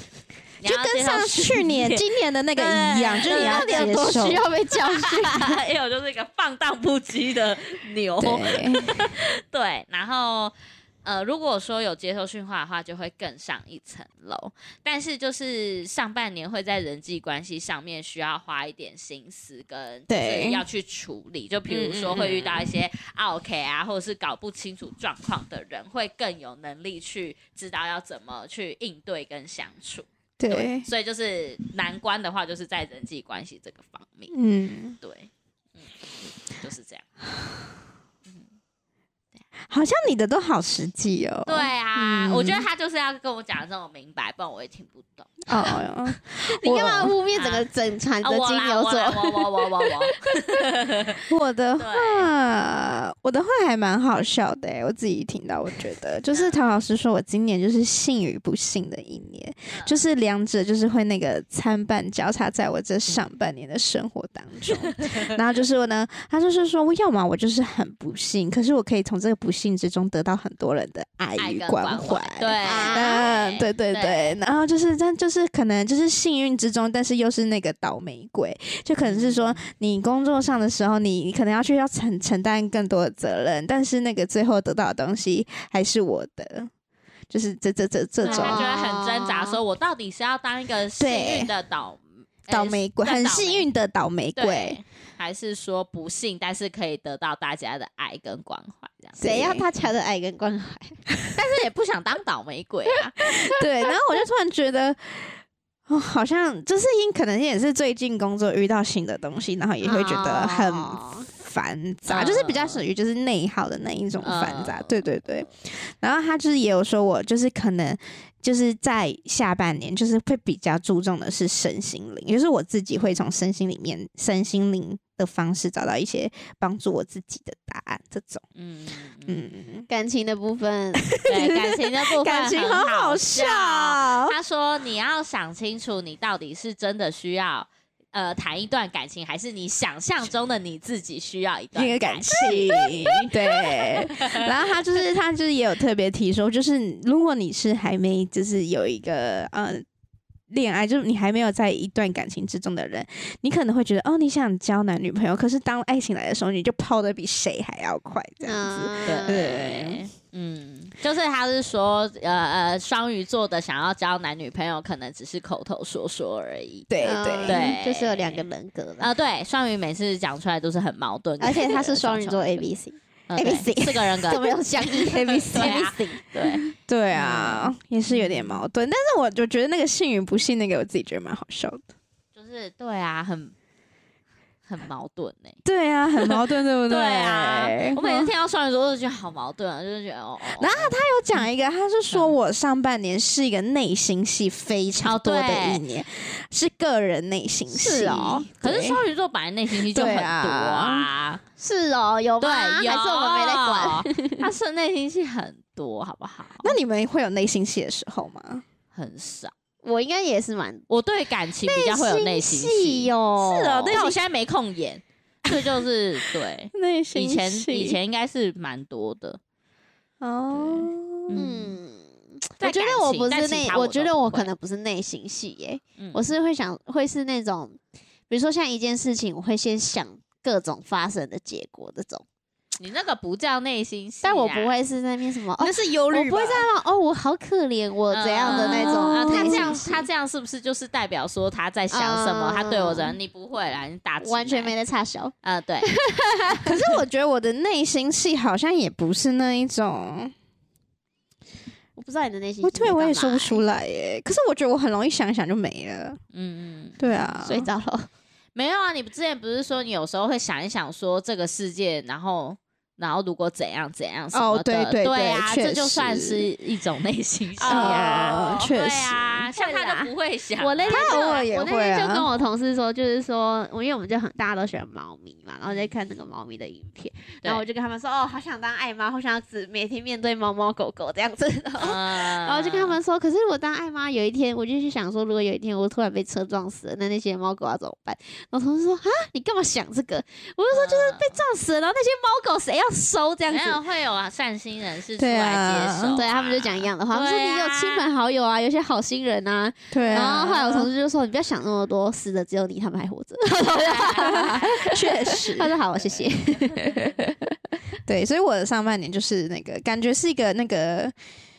你就要接跟受上训去年、练 今年的那个一样，就是你对啊要到底有接多受需。要被教训？因为我就是一个放荡不羁的牛。对，对，然后呃，如果说有接受驯化的话，就会更上一层楼。但是就是上半年会在人际关系上面需要花一点心思跟就是对要去处理，就比嗯如嗯说嗯会遇到一些 OK 啊，或者是搞不清楚状况的人，会更有能力去知道要怎么去应对跟相处。对，所以就是难关的话，就是在人际关系这个方面，嗯，对，嗯，就是这样。好像你的都好实际哦。对啊，嗯我觉得他就是要跟我讲这种明白，不然我也听不懂。哦，你干嘛污蔑整个整船啊，的我金啦，牛我啦座？我我我我我，我的话，我的话还蛮好笑的、欸，我自己听到，我觉得就是唐老师说我今年就是幸与不幸的一年，嗯就是两者就是会那个参半交叉在我这上半年的生活当 中。然后就是我呢，他就是说，要么我就是很不幸，可是我可以从这个不幸之中得到很多人的爱爱与跟关怀怀。，对，嗯，对对对，然后就是，但就是可能就是幸运之中，但是又是那个倒霉鬼，就可能是嗯说你工作上的时候，你可能要去要承承担更多的责任，但是那个最后得到的东西还是我的，就是这这这这对种他就会很挣扎，说我到底是要当一个幸运的倒呃倒霉鬼，的很倒霉幸运的倒霉鬼对，，还是说不幸，但是可以得到大家的爱跟关怀这样子。谁要大家的爱跟关怀？但是也不想当倒霉鬼啊， 对，然后我就突然觉得。哦，好像就是因可能也是最近工作遇到新的东西，然后也会觉得很哦繁杂，嗯就是比较属于就是内耗的那一种繁杂，嗯对对对。然后他就是也有说我就是可能就是在下半年就是会比较注重的是身心灵，也就是我自己会从身心里面身心灵的方式找到一些帮助我自己的答案，这种嗯嗯，嗯，感情的部 分，对，感情的部分感情很好好好笑。他说：“你要想清楚，你到底是真的需要呃谈一段感情，还是你想象中的你自己需要一段那个感情？情，对。然后他就是他就是也有特别提说，就是如果你是还没就是有一个呃恋爱，就是你还没有在一段感情之中的人，你可能会觉得哦，你想交男女朋友，可是当爱情来的时候，你就抛的比谁还要快，这样子。嗯对，嗯，就是他是说，呃呃，双鱼座的想要交男女朋友，可能只是口头说说而已。对嗯对对就是有两个人格了。啊，对，双鱼每次讲出来都是很矛盾的，而且他是双鱼座 A B C，呃对 ABC 四个人格怎么有 相应 A B C 对啊 C？对，对啊，也是有点矛盾。但是我就觉得那个信与不信那个，我自己觉得蛮好 笑的。就是对啊，很很矛盾呢、对啊，很矛盾，对不对啊对，我每次听到双鱼座，我就觉得好矛盾啊， 就是觉得哦，哦然后他有讲一个，他是说我上半年是一个内心戏非常多的一年，是个人内心戏是哦，可是对双鱼座本来内心戏就很多啊，是哦，有对，吗？还是有我们没在管？管，他是内心戏很多，好不好？那你们会有内心戏的时候吗？很少，我应该也是蛮我对感情比较会有内心戏，哦，是哦内心但我现在没空演，所以就是对。 内心以前以前应该是蛮多的，哦，嗯，嗯，在我觉感得我情不但是其内他，我我都觉得不我会可能不是内心戏耶，嗯我是会想会是那种，比如说像一件事情，我会先想各种发生的结果这种，你那个不叫内心戏啊，但我不会是那边什么哦，那是忧我虑不吧，会这样哦，我好可怜，我嗯怎样的那种嗯啊，嗯嗯他内这心样戏他这样是不是就是代表说他在想什么？嗯他对我怎样？你不会啦，你打直完全男没在插手，啊，对，可是我觉得我的内心戏好像也不是那一种，我不知道你的内心我戏对在我也干说嘛不出来耶。可是我觉得我很容易想一想就没了。嗯嗯，对啊，睡 着了，没有啊，你之前不是说你有时候会想一想说这个世界，然后然后如果怎样怎样什么哦的，对对对啊，确这就算实是一种内心戏哦啊，确对啊，实像会他啦就不会想，啊我那天他就偶尔也哦我那会天就啊跟我同事说，就是说，我因为我们就很大家都喜欢猫咪嘛，然后在看那个猫咪的影片，然后我就跟他们说，哦，好想当爱猫，好想只每天面对猫猫狗狗这样子，然后。嗯 哦然后就跟他们说，可是我当爱妈有一天，我就去想说，如果有一天我突然被车撞死了，那那些猫狗要怎么办？然后同事说啊，你干嘛想这个？我就说就是被撞死了，然后那些猫狗谁要收这嗯样没子有？会有啊，善心人士出对来啊接手、对他们就讲一。样的话，他们说哦对你有啊亲朋好友啊，有些好心人啊，对然啊，后后来我 同事就说：“你不要想那么多，死的只有你，他们还活着。确实他说：“好，谢谢。对，所以我的上半年就是那个感觉是一个那个